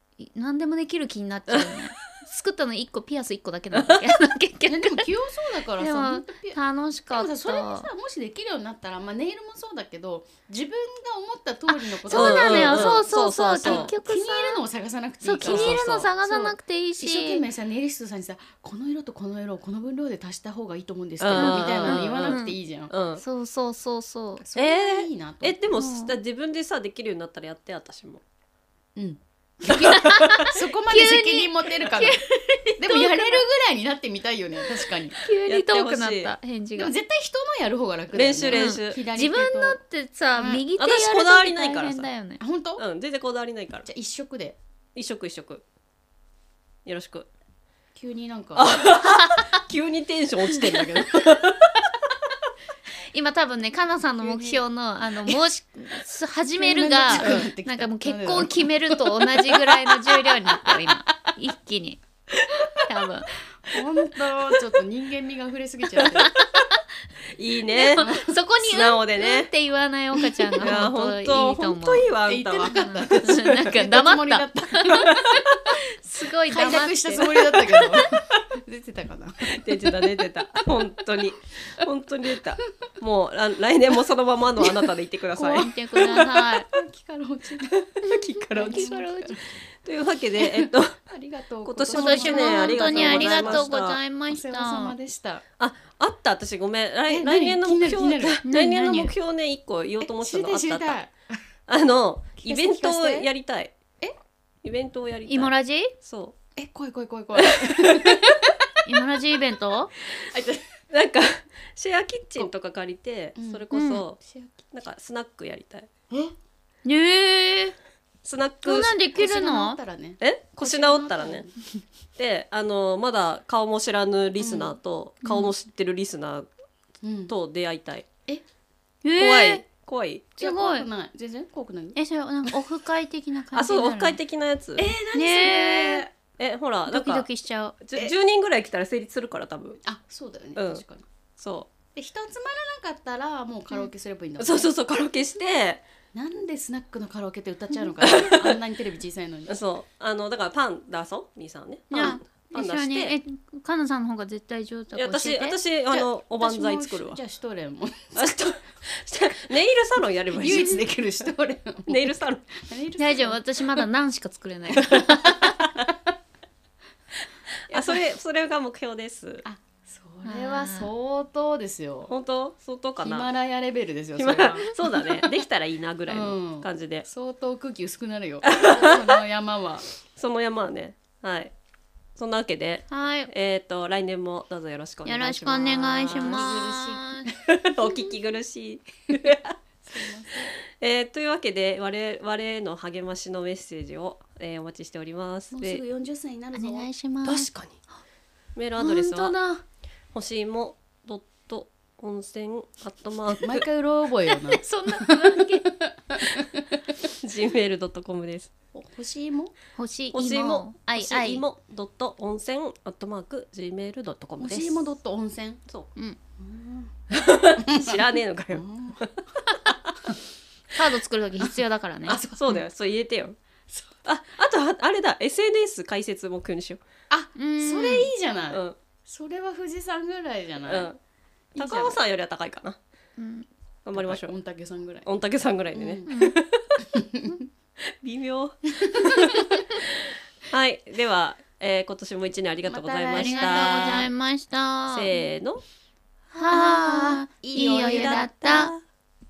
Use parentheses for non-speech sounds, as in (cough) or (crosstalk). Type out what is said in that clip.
い何でもできる気になっちゃうよね (laughs) 作ったの1個ピアス1個だけなん (laughs) だけど結いやで局も器用そうだからでさもほんとピュ楽しかでっもたさそれもさもしできるようになったら、まあ、ネイルもそうだけど自分が思った通りのことそうなのよ、うんうんそううんそうそうそうそうそう結気局にさ入るのを探さなくていそうい気からにそう入るそのう探さなくていいし一生懸命さネイリストさんにさこの色とこの色をこの分量で足した方がいいと思うんですけどうんみたいなの言わなくていいじゃん。うんそうそうそうそうそれがいいなと。えでも、うん自分でさできるようになったらやって私もうん。そこまで責任持てるから。でもやれるぐらいになってみたいよね確かに。急やっにて遠ほしいくなった返事でがも絶対人のやる方が楽だよね。練習練習、左自手と分のってさ、うん右手やる私とこだわりきないから大さ変だよねあ本当？うん全然こだわりないからじゃあ一色で一食一食よろしく急になんか急にテンション落ちてんだけど今多分ねかなさんの目標のあの申 (laughs) しす始める急にがなってきたなんかもう結婚決めると同じぐらいの重量になった (laughs) よ今一気に多分本当ちょっと人間味が溢れすぎちゃってる。いいね (laughs) そこに素「うん」直でうんっねて言わない岡ちゃんいやが本本当当いいいいと思本う当いいわあんた言はってなかった。うん (laughs) なんか黙言った (laughs) つもりだすごい黙開って拓したつもりだったけど出てたかな出てた出てた (laughs) 本当に本当に出たもうら来年もそのままのあなたでいてください見てくだ (laughs) さい木から落ちるきっから落ちそれうちというわけでえっとありがとう今年今も年も本当にありがとうございおまし世話様たでしたああった私ごめん来え来年の何目気にな標る気になる来年の何目標ね一個言おうと思ってたのあえっ知りたあたいった知りあの聞イかせてベント聞をかせてやりたいえイベントをやりたいイモラジそたいえ来い来い来い来いイモラジイベントう (laughs) なんかシェアキッチンとか借りて、うんそれこそ、シェアキなんかスナックやりたいえねえスナッそんクなんできる腰が治のったらねえ腰治ったらねであのまだ顔も知らぬリスナーと、うん顔も知ってるリスナーうんと出会いたい、怖怖い怖いじゃあすごい怖くない全然怖くないえそれなんかオフ会的な感じあそうオフ会的的なやつえー何それねえほらなドんキかドキしちゃうじゅ10人ぐらい来たら成立するから多分あそうだよねうん確かにそで人集まらなかったらもうカラオケすればいいんだもんねそうそうそうカラオケしてなんでスナックのカラオケって歌っちゃうのかなあんなにテレビ小さいのにそうあのだからパン出そうみーさんねパンパン出一緒にしてえカナさんの方が絶対上手だいかやら教え私て私あのおばんざい作るわじゃあシュトーレンもあちょっと (laughs) ちょっとネイルサロンやればいい唯一できるシュトーレンネイルサロン大丈夫私まだ何しか作れないあそれそれが目標ですあそれは相当ですよ本当相当かヒなマラヤレベルですよそ暇れは (laughs) そうだねできたらいいなぐらいの感じで、相当空気薄くなるよその山はその山はねはいそんなわけではい (laughs) えっ、と来年もどうぞよろしくお願よいしまろすしくお願いしますす (laughs) お聞き苦しい (laughs) えーというわけで我我への励ましのメッセージを、えーお待ちしておりますで40歳になお願いします確かにメールアドレスは本ほしいもドット温泉アットマーク毎回うろ覚えよな当だそんな関係 gmail.com です欲しいも欲しいほしいも芋あいあほしいいもドット温泉アットマーク gmail.com 欲ですしいもドット温泉そううんん知らねえのかよカード作るとき必要だからねあそうそうだよそう入れてよああとああれだ SNS 解説目標にしよあうんそれいいじゃう、ない、うんそれは富士山ぐらいじゃない、うん、高尾山よりは高いかなうん頑張りましょう御嶽さんぐらい御嶽山ぐらいでね、うん微妙 (laughs) はいでは、えー今年も一年ありがとうございままあしりたがとうございましたせーのはあいいお湯だった